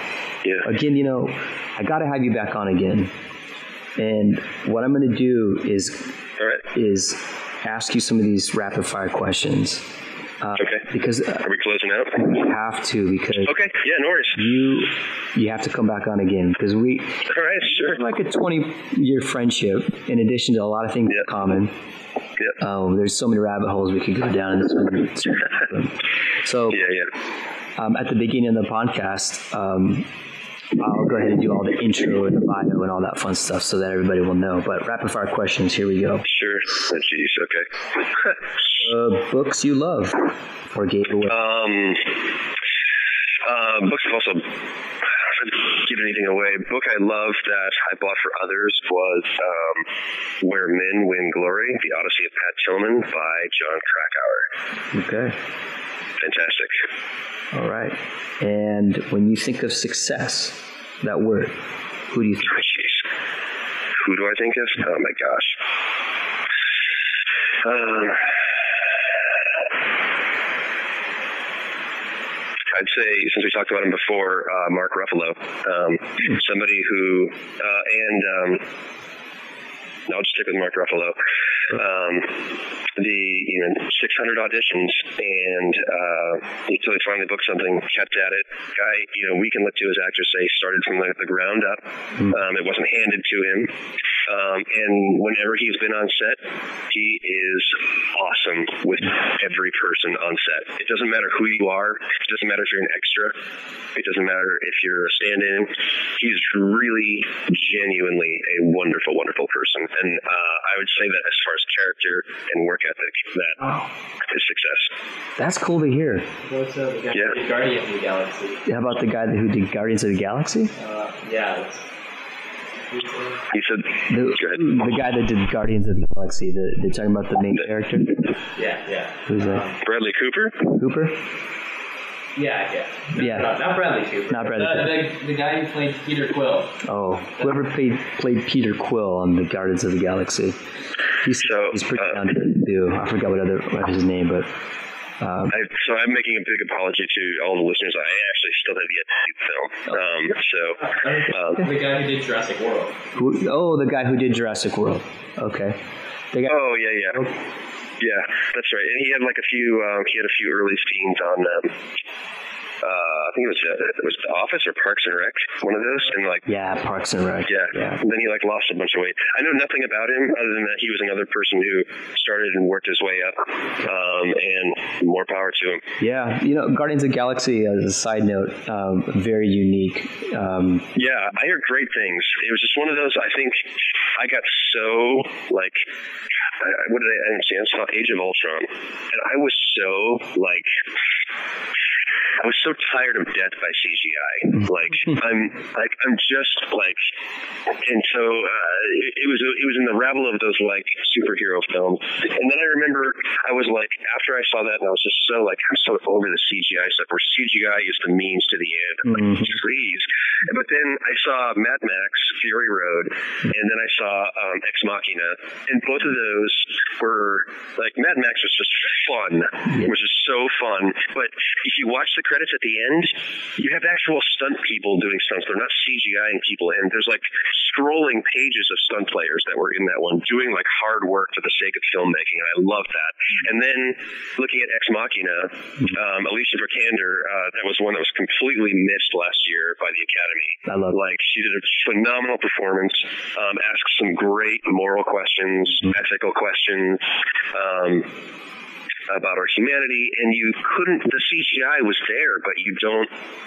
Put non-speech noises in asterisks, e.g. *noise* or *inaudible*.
Yeah. again, you know, I got to have you back on again. And what I'm going to do is right. is ask you some of these rapid fire questions uh, Okay. because uh, Are we closing out? you have to because Okay. Yeah, no worries. you you have to come back on again because we All right, sure. like a 20 year friendship in addition to a lot of things in Yep. common. Yep. Um, there's so many rabbit holes we could go down in this one. *laughs* So Yeah, yeah. um, at the beginning of the podcast, um, I'll go ahead and do all the intro and the bio and all that fun stuff so that everybody will know. But rapid fire questions, here we go. Sure. Oh, Jeez. Okay. Uh, books you love or gave away. um, uh, books have also give anything away. Book I love that I bought for others was um, "Where Men Win Glory: The Odyssey of Pat Tillman" by Jon Krakauer. Okay. Fantastic. All right. And when you think of success, that word, who do you think? Oh. Who do I think of? Oh my gosh. Um, I'd say, since we talked about him before, uh, Mark Ruffalo, um, somebody who, uh, and um, I'll just stick with Mark Ruffalo. Um, the you know 600 auditions, and uh, until he finally booked something, kept at it. Guy, you know, we can look to his actors say started from the, the ground up. Um, it wasn't handed to him, um, and whenever he's been on set, he is awesome with every person on set. It doesn't matter who you are. It doesn't matter if you're an extra. It doesn't matter if you're a stand-in. He's really genuinely a wonderful, wonderful person, and uh, I would say that as far as character and work ethic, that Wow. is success. That's cool to hear. What's uh, the guy Yeah. Guardians of the Galaxy? How about the guy who did Guardians of the Galaxy? Uh, yeah. That's, who's, He said, The, Go ahead. the guy that did Guardians of the Galaxy. The, they're talking about the main character. yeah, yeah. Who's that? Um, Bradley Cooper. Cooper? yeah, yeah. Yeah. Not, not Bradley Cooper. Not Bradley the, the, the guy who played Peter Quill. Oh, whoever played played Peter Quill on the Guardians of the Galaxy. He's, So, he's pretty uh, down to do. I forgot what other what his name, but um, I, so I'm making a big apology to all the listeners. I actually still have yet to see the film. Um, so, uh, the guy who did Jurassic World. who, oh, the guy who did Jurassic World. Okay, the guy. oh yeah, yeah, yeah, that's right. And he had like a few. Um, he had a few early scenes on. Uh, I think it was uh, it was The Office or Parks and Rec, one of those, and like. Yeah, Parks and Rec. Yeah. yeah. And then he like lost a bunch of weight. I know nothing about him other than that he was another person who started and worked his way up. Um, and more power to him. Yeah, you know, Guardians of the Galaxy, as a side note, um, very unique. Um, Yeah, I heard great things. It was just one of those. I think I got so like, I, what did I, I didn't see? I saw Age of Ultron, and I was so like. I was so tired of death by CGI. Like *laughs* I'm, like I'm just like, and so uh, it, it was it was in the rabble of those like superhero films. And then I remember I was like, after I saw that, and I was just so like, I'm so over the CGI stuff. Where CGI is the means to the end. I'm like, Mhm. please. But then I saw Mad Max Fury Road, and then I saw um, Ex Machina, and both of those were like Mad Max was just fun. It was just so fun. But if you watch the credits at the end, you have actual stunt people doing stunts. They're not CGIing people, and there's like scrolling pages of stunt players that were in that one doing like hard work for the sake of filmmaking, and I love that. And then looking at Ex Machina, um, Alicia Vikander, uh, that was one that was completely missed last year by the Academy. I love Like she did a phenomenal performance. Um, asked some great moral questions, ethical questions. Um, about our humanity, and you couldn't. The CGI was there, but you don't